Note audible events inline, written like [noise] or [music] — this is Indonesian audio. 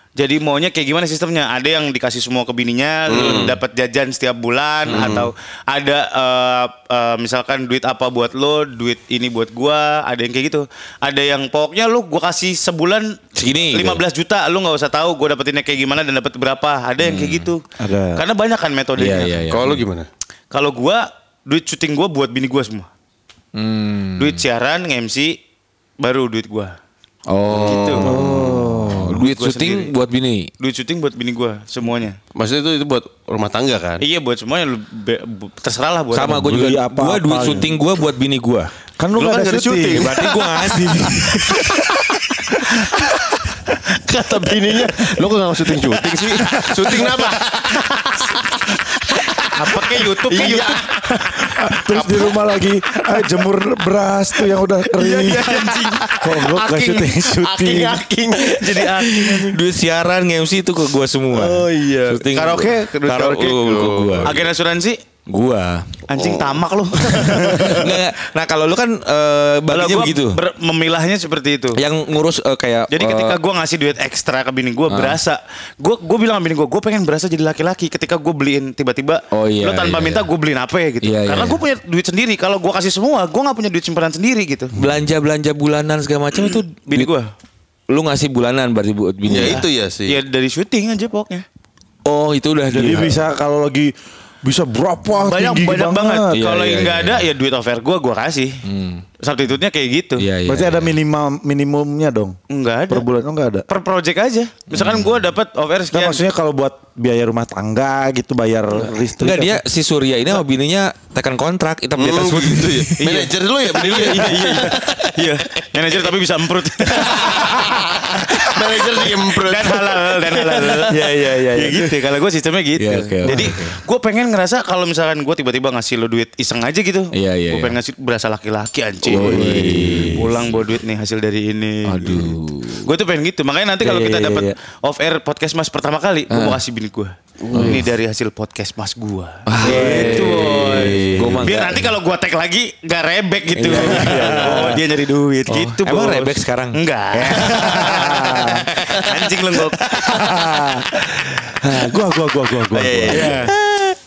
Jadi maunya kayak gimana sistemnya? Ada yang dikasih semua ke bininya, lu Hmm. dapat jajan setiap bulan atau ada eh, eh, misalkan duit apa buat lo, duit ini buat gua, ada yang kayak gitu. Ada yang pokoknya lu gua kasih sebulan Segini, gitu. 15 juta, lu nggak usah tahu gua dapetinnya kayak gimana dan dapat berapa. Ada yang kayak gitu. Ada. Karena banyak kan metodenya. Hmm. Iya, iya, iya. Kalau lu gimana? Kalau gua duit syuting gua buat bini gua semua. Hmm. Duit siaran, nge-MC baru duit gua. oh Gitu. duit Gua syuting sendiri. buat bini Duit syuting buat bini gua semuanya. Maksudnya itu itu buat rumah tangga kan? Iya buat semuanya lu be- bu- terserah lah buat sama apa. gue Beli juga apa-apa gue duit gitu. syuting gue buat bini gue Kan lu, Lu kan nggak nggak ada ada syuting. syuting. berarti gue ngasih Kata bininya, lu kok gak mau syuting syuting [laughs] sih? syuting apa? apa ke YouTube ke Iya. YouTube. [laughs] Terus di rumah lagi eh, jemur beras tuh yang udah Iya, kering. anjing. Goblok gak syuting syuting. Aking, aking. Jadi aking. duit siaran nge-MC itu ke gue semua Oh, iya. Syuting- Karaoke, duit karaoke karaoke. ke gue Agen asuransi gue Oh. anjing tamak [laughs] lu. nah kalau lu kan eh, Kalau baginya gua begitu ber- memilahnya seperti itu. yang ngurus eh, kayak Jadi eh, ketika gue ngasih duit ekstra ke bini Ah. gue berasa, gue gue bilang sama bini gue, gue pengen berasa jadi laki-laki. Ketika gue beliin tiba-tiba, Oh, iya, lo tanpa iya, minta iya. gue beliin apa ya gitu. Iya, iya, Karena gue iya. punya duit sendiri. Kalau gue kasih semua, gue nggak punya duit simpanan sendiri gitu. belanja-belanja bulanan segala macam itu Bini duit- gue, Lu ngasih bulanan berarti buat bini. Ya lu. itu ya sih. ya dari syuting aja pokoknya. Oh, itu udah Jadi di- bisa kalau lagi bisa berapa Banyak Oh, tinggi banyak banget. Iya, Kalau iya, yang nggak iya, ada, ya duit offer gue gue kasih. substitutenya kayak gitu. Iya, iya. Berarti ada minimal minimumnya dong. Enggak ada. Per bulan oh enggak ada. per project aja. Misalkan Hmm. gua dapat offer Nah, Iya. sekian. maksudnya kalau buat biaya rumah tangga gitu bayar listrik. Enggak dia apa? si Surya ini sama bininya tekan kontrak hitam di atas Hmm. putih. ya. Manajer lu ya bener lu ya. Iya, manajer tapi bisa emprut. Manajer di improve. dan halal dan halal. Iya iya iya. Ya iya. gitu, kalau gue sistemnya gitu. Iya, oke, oke. Jadi gue pengen ngerasa kalau misalkan gue tiba-tiba ngasih lo duit iseng aja gitu. Iya, iya, Gue iya. pengen ngasih berasa laki-laki anjing. Pulang bawa duit nih hasil dari ini. Aduh. Gue tuh pengen gitu. Makanya nanti kalau Iya, kita iya, dapat iya, off air podcast mas pertama kali, Ah. gue mau kasih bini gue. Ini dari hasil podcast mas gue. Gitu. boy. Gua mah Iya, Biar enggak. nanti kalau gue tag lagi gak rebek gitu. Oh dia nyari duit gitu. emang bos. rebek sekarang? Ya. Enggak. [laughs] Anjing [laughs] lenggok. Nah, gua gua gua gua Iya, gua. gua. Iya.